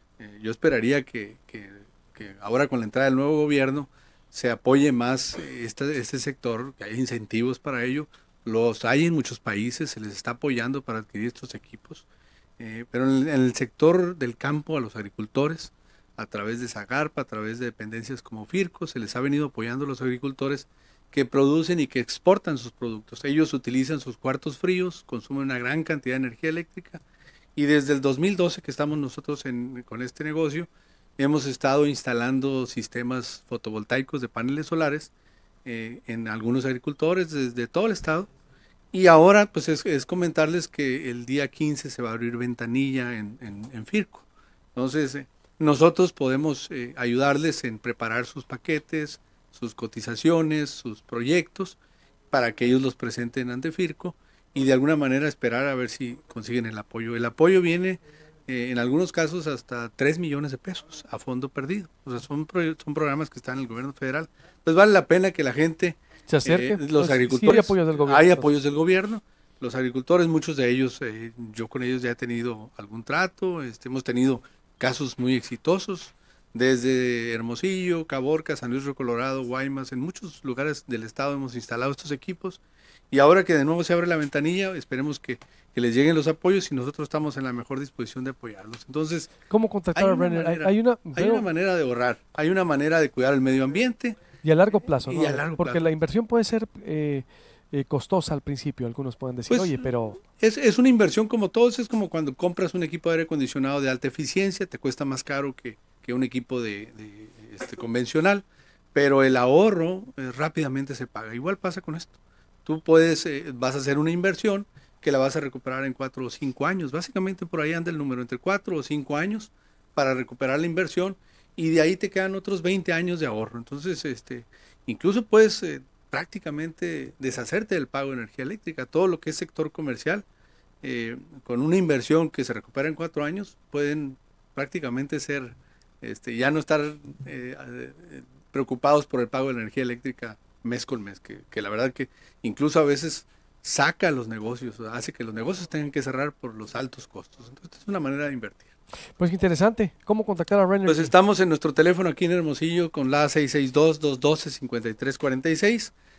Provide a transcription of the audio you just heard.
Eh, yo esperaría que, ahora con la entrada del nuevo gobierno se apoye más este, este sector, que hay incentivos para ello. Los hay en muchos países, se les está apoyando para adquirir estos equipos. Eh, pero en el, sector del campo a los agricultores, a través de Zagarpa, a través de dependencias como Firco, se les ha venido apoyando a los agricultores que producen y que exportan sus productos. Ellos utilizan sus cuartos fríos, consumen una gran cantidad de energía eléctrica y desde el 2012 que estamos nosotros con este negocio, hemos estado instalando sistemas fotovoltaicos de paneles solares eh, en algunos agricultores desde todo el estado y ahora, pues es, comentarles que el día 15 se va a abrir ventanilla en, en, Firco. Entonces, eh, nosotros podemos eh, ayudarles en preparar sus paquetes, sus cotizaciones, sus proyectos, para que ellos los presenten ante Firco y de alguna manera esperar a ver si consiguen el apoyo. El apoyo viene eh, en algunos casos hasta 3 millones de pesos a fondo perdido. O sea, son, son programas que están en el gobierno federal. Pues vale la pena que la gente se acerque. Eh, los agricultores. hay apoyos del gobierno. Hay apoyos del gobierno. Los agricultores, muchos de ellos, eh, yo con ellos ya he tenido algún trato, este, hemos tenido casos muy exitosos, desde Hermosillo, Caborca, San Luis Río Colorado, Guaymas, en muchos lugares del estado hemos instalado estos equipos. Y ahora que de nuevo se abre la ventanilla, esperemos que, que les lleguen los apoyos y nosotros estamos en la mejor disposición de apoyarlos. Entonces, ¿cómo contactar a Brenner? hay, una, hay una manera de ahorrar, hay una manera de cuidar el medio ambiente, y a largo plazo, ¿no? Porque la inversión puede ser eh, eh, costosa al principio, algunos pueden decir, pues, oye, pero... Es, es, una inversión como todos, es como cuando compras un equipo de aire acondicionado de alta eficiencia, te cuesta más caro que, que un equipo de, este, convencional, pero el ahorro eh, rápidamente se paga. Igual pasa con esto. Tú puedes, vas a hacer una inversión que la vas a recuperar en cuatro o cinco años. Básicamente por ahí anda el número, entre cuatro o cinco años para recuperar la inversión y de ahí te quedan otros 20 años de ahorro. Entonces, este, incluso puedes eh, prácticamente deshacerte del pago de energía eléctrica. Todo lo que es sector comercial, eh, con una inversión que se recupera en cuatro años, pueden prácticamente ser, este, ya no estar eh, preocupados por el pago de la energía eléctrica mes con mes, que la verdad que incluso a veces saca los negocios, hace que los negocios tengan que cerrar por los altos costos. Entonces es una manera de invertir. Pues interesante. ¿Cómo contactar a Renner? Pues estamos en nuestro teléfono aquí en Hermosillo con la 662-212-5346,